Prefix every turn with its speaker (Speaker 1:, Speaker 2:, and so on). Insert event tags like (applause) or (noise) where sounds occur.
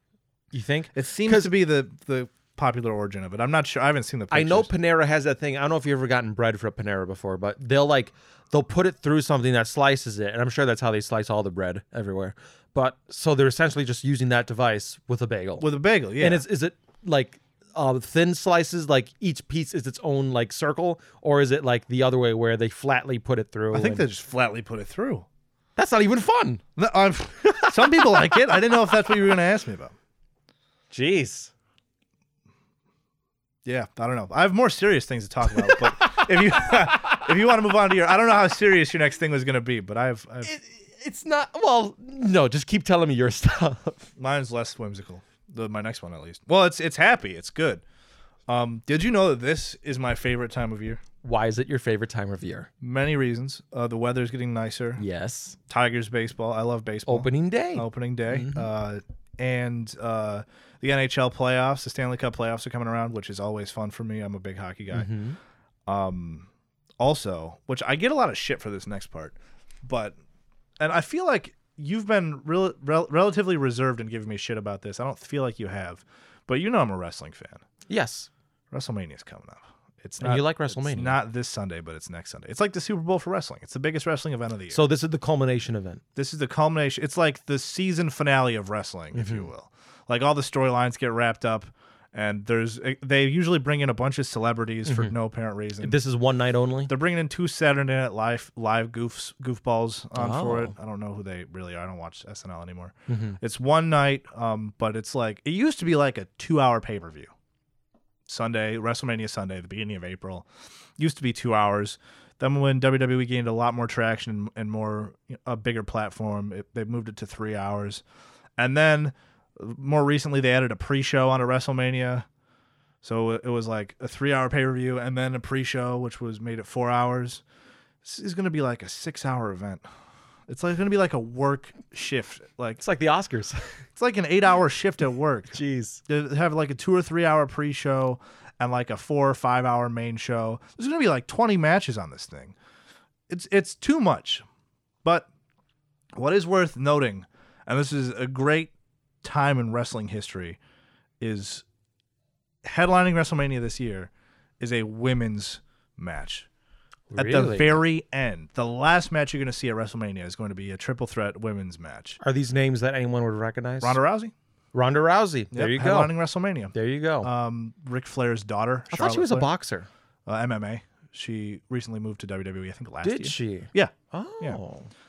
Speaker 1: You think?
Speaker 2: it
Speaker 1: 'cause-
Speaker 2: seems to be the the popular origin of it i'm not sure i haven't seen the
Speaker 1: I
Speaker 2: pictures.
Speaker 1: know Panera has that thing. I don't know if you've ever gotten bread from Panera before, but they'll like they'll put it through something that slices it, and I'm sure that's how they slice all the bread everywhere. But so they're essentially just using that device with a bagel.
Speaker 2: with a bagel yeah
Speaker 1: and it's is it like uh, thin slices? Like each piece is its own like circle, or is it like the other way where they flatly put it through?
Speaker 2: i think they
Speaker 1: and-
Speaker 2: just flatly put it through
Speaker 1: that's not even fun.
Speaker 2: No, I'm, (laughs) some people like it. I didn't know if that's what you were going to ask me about.
Speaker 1: Jeez.
Speaker 2: Yeah, I don't know. I have more serious things to talk about, but if you (laughs) if you want to move on to your, I don't know how serious your next thing was going to be, but I have, I have
Speaker 1: It, it's not. Well, no. Just keep telling me your (laughs) stuff.
Speaker 2: mine's less whimsical. The, my next one, at least. Well, it's it's happy. It's good. Um, did you know that this is my favorite time of year?
Speaker 1: Why is it your favorite time of year?
Speaker 2: Many reasons. Uh, the weather's getting nicer.
Speaker 1: Yes.
Speaker 2: Tigers baseball. I love baseball.
Speaker 1: Opening day.
Speaker 2: opening day.
Speaker 1: Mm-hmm.
Speaker 2: Uh, and uh, the NHL playoffs, the Stanley Cup playoffs are coming around, which is always fun for me. I'm a big hockey guy. Um,
Speaker 1: Mm-hmm.
Speaker 2: also, which I get a lot of shit for this next part, but and I feel like you've been real, rel- relatively reserved in giving me shit about this. I don't feel like you have, but you know I'm a wrestling fan.
Speaker 1: Yes.
Speaker 2: WrestleMania's coming up. It's
Speaker 1: And
Speaker 2: not
Speaker 1: you like
Speaker 2: it's
Speaker 1: WrestleMania.
Speaker 2: not this Sunday, but it's next Sunday. It's like the Super Bowl for wrestling. It's the biggest wrestling event of the year.
Speaker 1: So this is the culmination event.
Speaker 2: this is the culmination. It's like the season finale of wrestling, if
Speaker 1: Mm-hmm.
Speaker 2: you will. Like all the storylines get wrapped up, and there's eh, they usually bring in a bunch of celebrities for no apparent reason.
Speaker 1: Mm-hmm. This is one night only.
Speaker 2: They're bringing in two Saturday Night Live live goofs goofballs on for it.
Speaker 1: Oh.
Speaker 2: I don't know who they really are. I don't watch SNL anymore.
Speaker 1: Mm-hmm.
Speaker 2: It's one night, um, but it's like it used to be like a two hour pay per view. Sunday, WrestleMania Sunday, the beginning of April, used to be two hours. Then when WWE gained a lot more traction and more you know, a bigger platform, it, they moved it to three hours, and then uh, more recently they added a pre-show on a WrestleMania. So it was like a three-hour pay-per-view and then a pre-show, which was made it four hours. This is going to be like a six-hour event. It's like going to be like a work shift. Like
Speaker 1: It's like the Oscars. (laughs)
Speaker 2: it's like an eight-hour shift at work.
Speaker 1: Jeez.
Speaker 2: They have like a two or three-hour pre-show and like a four or five-hour main show. There's going to be like 20 matches on this thing. It's it's too much. But what is worth noting, and this is a great time in wrestling history, is headlining WrestleMania this year is a women's match. At the
Speaker 1: Really?
Speaker 2: very end, the last match you're going to see at WrestleMania is going to be a triple threat women's match.
Speaker 1: Are these names that anyone would recognize?
Speaker 2: Ronda Rousey.
Speaker 1: Ronda Rousey. there you
Speaker 2: Yep,
Speaker 1: go.
Speaker 2: Headlining WrestleMania.
Speaker 1: There you go.
Speaker 2: Um, Ric Flair's daughter.
Speaker 1: I thought she was a
Speaker 2: Charlotte
Speaker 1: boxer.
Speaker 2: Flair, uh, MMA. She recently moved to WWE. I think last year.
Speaker 1: Did she?
Speaker 2: Yeah.
Speaker 1: Oh.